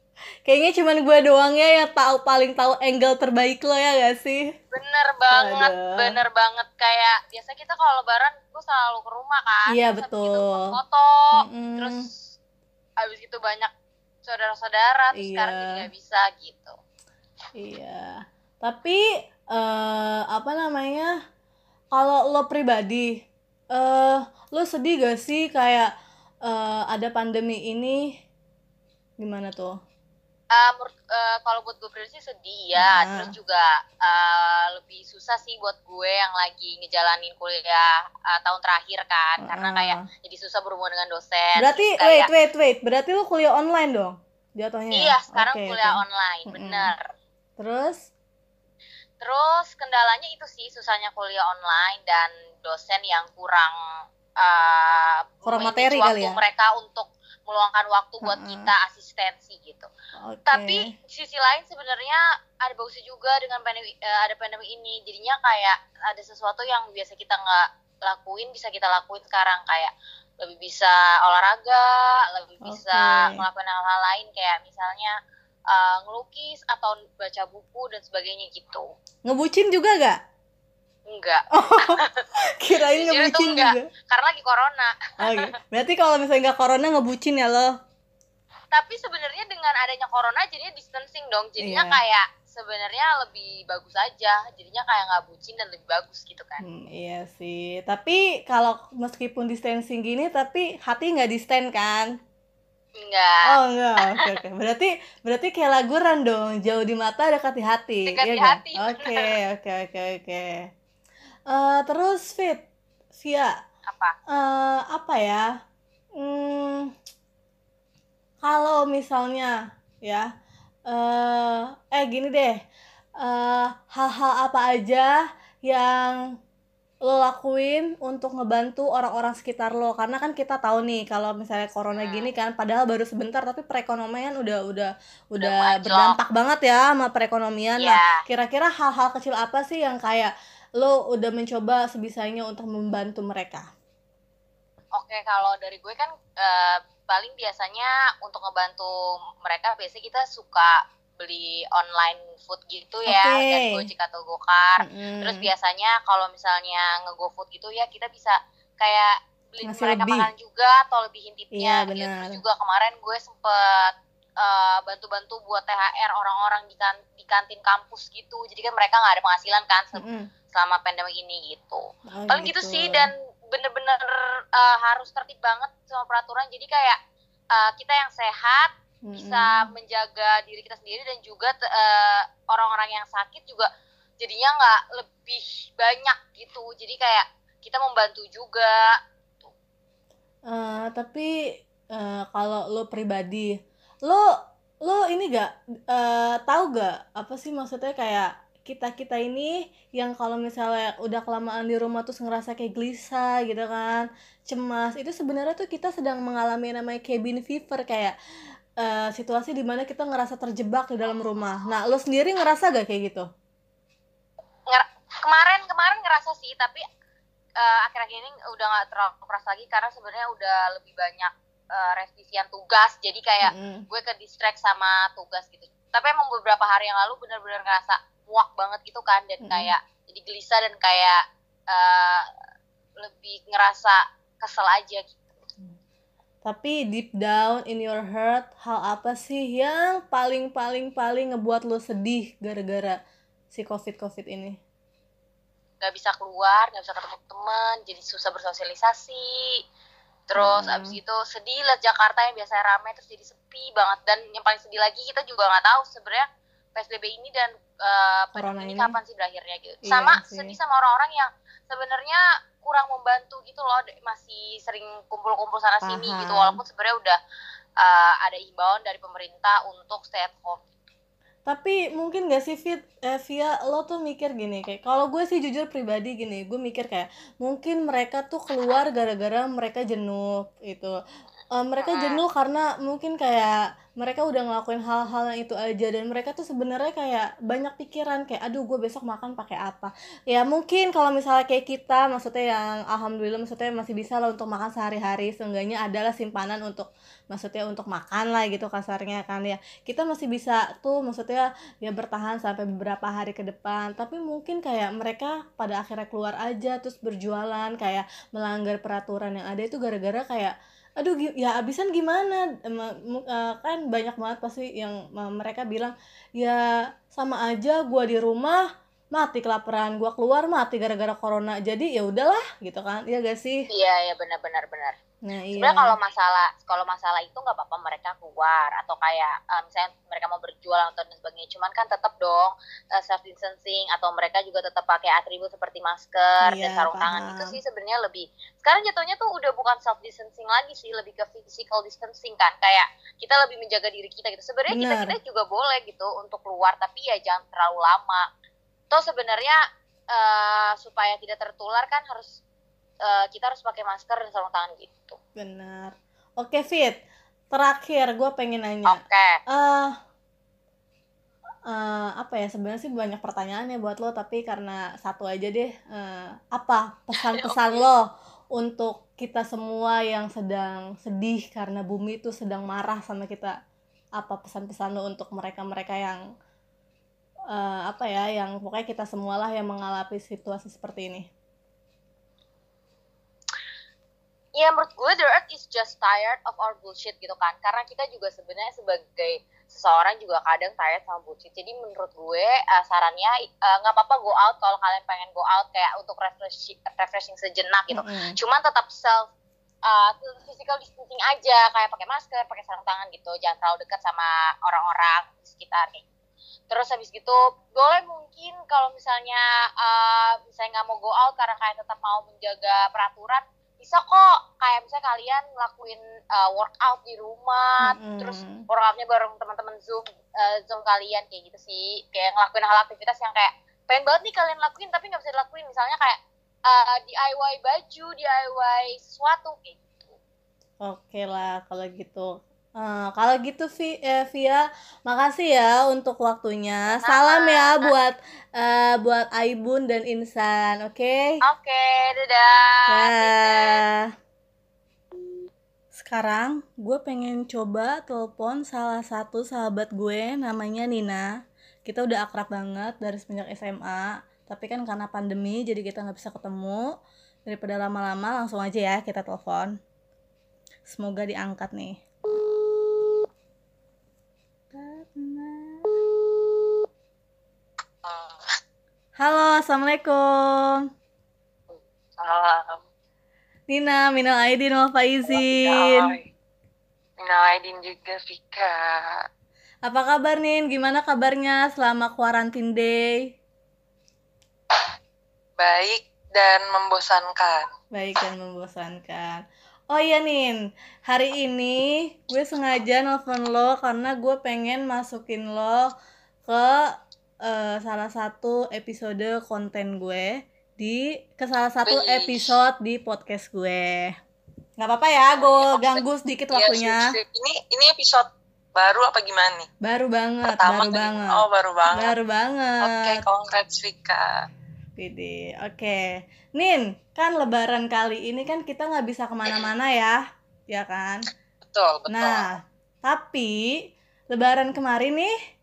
Kayaknya cuman gue doang ya yang tahu paling tahu angle terbaik lo ya gak sih? Bener banget, Aduh. bener banget kayak biasa kita kalau lebaran gue selalu ke rumah kan. Iya, Terus habis betul. Gitu, foto, Mm-mm. terus abis itu banyak saudara-saudara, terus Iya. sekarang jadi nggak bisa gitu. Iya. Tapi eh apa namanya? Kalau lo pribadi, eh lo sedih gak sih kayak eh ada pandemi ini? Gimana tuh? Menurut eh, kalau buat gue pribadi sih sedih ya, Nah. terus juga eh, lebih susah sih buat gue yang lagi ngejalanin kuliah eh, tahun terakhir kan, karena Ah. kayak jadi susah berhubungan dengan dosen. Berarti terus wait kayak- wait wait, berarti lo kuliah online dong? Jatuhnya. Iya, sekarang Oke, kuliah oke. online, bener. Terus Terus kendalanya itu sih susahnya kuliah online dan dosen yang kurang uh, Kurang materi kali ya? mereka untuk meluangkan waktu buat Mm-mm. kita asistensi gitu. oke. Tapi sisi lain sebenarnya ada bagusnya juga dengan pandemi eh, ada pandemi ini. Jadinya kayak ada sesuatu yang biasa kita nggak lakuin bisa kita lakuin sekarang kayak lebih bisa olahraga, lebih bisa Oke. melakukan hal-hal lain kayak misalnya eh, ngelukis atau baca buku dan sebagainya gitu. ngebucin juga gak? Enggak, Kirain Jujur itu ngebucin enggak. juga. karena lagi corona. Oke. Berarti kalau misalnya nggak corona ngebucin ya lo? Tapi sebenarnya dengan adanya corona jadinya distancing dong. Jadinya Iya. kayak sebenarnya lebih bagus aja. Jadinya kayak nggak bucin dan lebih bagus gitu kan. Hmm, iya sih. Tapi kalau meskipun distancing gini, tapi hati nggak di stand kan? Enggak. Oh enggak, oke oke. Berarti berarti kayak laguran dong. Jauh di mata, dekat di hati. Dekat iya di nggak? hati, Oke oke oke oke. Eh, terus Fit, Via, Apa? eh, apa ya? Hmm, kalau misalnya ya, eh, eh gini deh, eh, hal-hal apa aja yang lo lakuin untuk ngebantu orang-orang sekitar lo karena kan kita tahu nih kalau misalnya corona Hmm. gini kan padahal baru sebentar tapi perekonomian udah udah udah maju. berdampak banget ya sama perekonomian nah Iya. kira-kira hal-hal kecil apa sih yang kayak lo udah mencoba sebisanya untuk membantu mereka Oke, kalau dari gue kan eh, paling biasanya untuk ngebantu mereka biasanya kita suka beli online food gitu ya Oke. dari Gojek atau Gokar. Mm-mm. Terus biasanya kalau misalnya nge-GoFood gitu ya kita bisa kayak beli Ngasih mereka lebih. makan juga atau lebihin Iya, tipnya gitu. benar. Terus juga kemarin gue sempet eh, bantu-bantu buat THR orang-orang di, kan- di kantin kampus gitu. Jadi kan mereka nggak ada penghasilan kan se- Mm-mm. Selama pandemi ini gitu. Oh, Paling gitu. sih dan bener-bener eh, harus tertib banget sama peraturan. Jadi kayak eh, kita yang sehat bisa Mm-mm. menjaga diri kita sendiri dan juga eh, orang-orang yang sakit juga jadinya nggak lebih banyak gitu jadi kayak kita membantu juga Eh, tapi eh, kalau lo pribadi, lo lo ini gak eh, tahu gak apa sih maksudnya kayak kita kita ini yang kalau misalnya udah kelamaan di rumah terus ngerasa kayak gelisah gitu kan, cemas itu sebenarnya tuh kita sedang mengalami namanya cabin fever kayak eh, situasi di mana kita ngerasa terjebak di dalam rumah. Nah lo sendiri ngerasa gak kayak gitu? Nger- kemarin kemarin ngerasa sih tapi uh, akhir-akhir ini udah nggak terlalu keras lagi karena sebenarnya udah lebih banyak uh, revisian tugas jadi kayak mm -hmm. gue ke distract sama tugas gitu tapi emang beberapa hari yang lalu bener-bener ngerasa muak banget gitu kan dan -hmm. kayak jadi gelisah dan kayak uh, lebih ngerasa kesel aja gitu tapi deep down in your heart hal apa sih yang paling paling paling ngebuat lo sedih gara-gara si covid covid ini Gak bisa keluar gak bisa ketemu teman jadi susah bersosialisasi terus hmm. abis itu sedih lihat Jakarta yang biasanya ramai terus jadi sepi banget dan yang paling sedih lagi kita juga nggak tahu sebenarnya PSBB ini dan uh, pandemi ini. kapan sih berakhirnya gitu. Iya sama sih. sedih sama orang-orang yang sebenarnya kurang membantu gitu loh masih sering kumpul-kumpul sana sini gitu walaupun sebenarnya udah uh, ada imbauan dari pemerintah untuk stay at home. Tapi mungkin gak sih Fit? Eh, via lo tuh mikir gini kayak kalau gue sih jujur pribadi gini gue mikir kayak mungkin mereka tuh keluar gara-gara mereka jenuh itu uh, mereka jenuh karena mungkin kayak mereka udah ngelakuin hal-hal yang itu aja dan mereka tuh sebenarnya kayak banyak pikiran kayak aduh gue besok makan pakai apa? Ya mungkin kalau misalnya kayak kita maksudnya yang alhamdulillah maksudnya masih bisa lah untuk makan sehari-hari seenggaknya adalah simpanan untuk maksudnya untuk makan lah gitu kasarnya kan ya. Kita masih bisa tuh maksudnya ya bertahan sampai beberapa hari ke depan tapi mungkin kayak mereka pada akhirnya keluar aja terus berjualan kayak melanggar peraturan yang ada itu gara-gara kayak aduh ya abisan gimana? Uh, kan banyak banget pasti yang mereka bilang ya sama aja gua di rumah mati kelaparan gua keluar mati gara-gara corona jadi ya udahlah gitu kan ya gak sih? Iya ya benar-benar benar Nah, iya. Sebenarnya kalau masalah kalau masalah itu nggak apa-apa mereka keluar atau kayak uh, misalnya mereka mau berjualan atau dan sebagainya. Cuman kan tetap dong uh, eh, self distancing atau mereka juga tetap pakai atribut seperti masker iya, dan sarung paham. tangan itu sih sebenarnya lebih. Sekarang jatuhnya tuh udah bukan self distancing lagi sih, lebih ke physical distancing kan. Kayak kita lebih menjaga diri kita gitu. Sebenarnya kita kita juga boleh gitu untuk keluar tapi ya jangan terlalu lama. Toh sebenarnya uh, supaya tidak tertular kan harus uh, kita harus pakai masker dan sarung tangan gitu. Benar. Oke Fit. Terakhir gue pengen nanya. Oke. Okay. uh, uh, eh, apa ya sebenarnya sih banyak pertanyaan ya buat lo tapi karena satu aja deh uh, apa pesan-pesan okay. lo untuk kita semua yang sedang sedih karena bumi itu sedang marah sama kita? Apa pesan-pesan lo untuk mereka-mereka yang uh, apa ya yang pokoknya kita semualah yang mengalami situasi seperti ini ya menurut gue the earth is just tired of our bullshit gitu kan. Karena kita juga sebenarnya sebagai seseorang juga kadang tired sama bullshit. Jadi menurut gue uh, sarannya eh, nggak uh, apa-apa go out kalau kalian pengen go out kayak untuk refreshing refreshing sejenak gitu. Mm -hmm. cuman tetap self uh, physical distancing aja. Kayak pakai masker pakai sarung tangan gitu. Jangan terlalu dekat sama orang-orang di sekitar. Gitu. terus habis gitu boleh mungkin kalau misalnya uh, misalnya nggak mau go out karena kalian tetap mau menjaga peraturan bisa kok kayak misalnya kalian ngelakuin uh, workout di rumah mm-hmm. terus workoutnya bareng teman-teman zoom uh, zoom kalian kayak gitu sih. Kayak ngelakuin hal aktivitas yang kayak pengen banget nih kalian lakuin tapi nggak bisa dilakuin. Misalnya kayak uh, DIY baju DIY sesuatu kayak gitu. Oke lah kalau gitu Uh, kalau gitu Vi, eh, Via, makasih ya untuk waktunya. Salam ya buat uh, buat Aibun dan Insan, oke? Okay? Oke, okay, dadah. Dadah. Sekarang gue pengen coba telepon salah satu sahabat gue namanya Nina. Kita udah akrab banget dari semenjak SMA, tapi kan karena pandemi jadi kita nggak bisa ketemu. Daripada lama-lama langsung aja ya kita telepon. Semoga diangkat nih. Halo, assalamualaikum. Salam. Nina, Minal Aidin wal Faizin. Minal Aidin juga, Vika. Apa kabar, Nin? Gimana kabarnya selama quarantine day? Baik dan membosankan. Baik dan membosankan. Oh iya Nin, hari ini gue sengaja nelfon lo karena gue pengen masukin lo ke uh, salah satu episode konten gue di ke salah satu episode di podcast gue. Nggak apa-apa ya, gue ya, ganggu sedikit ya, waktunya. Ini ini episode baru apa gimana nih? Baru banget, Pertama baru banget. Oh, baru banget. Baru banget. Oke, okay, congrats Vika. Oke. Nin, kan lebaran kali ini kan kita nggak bisa ke mana-mana ya, ya kan? Betul, betul. Nah, tapi lebaran kemarin nih,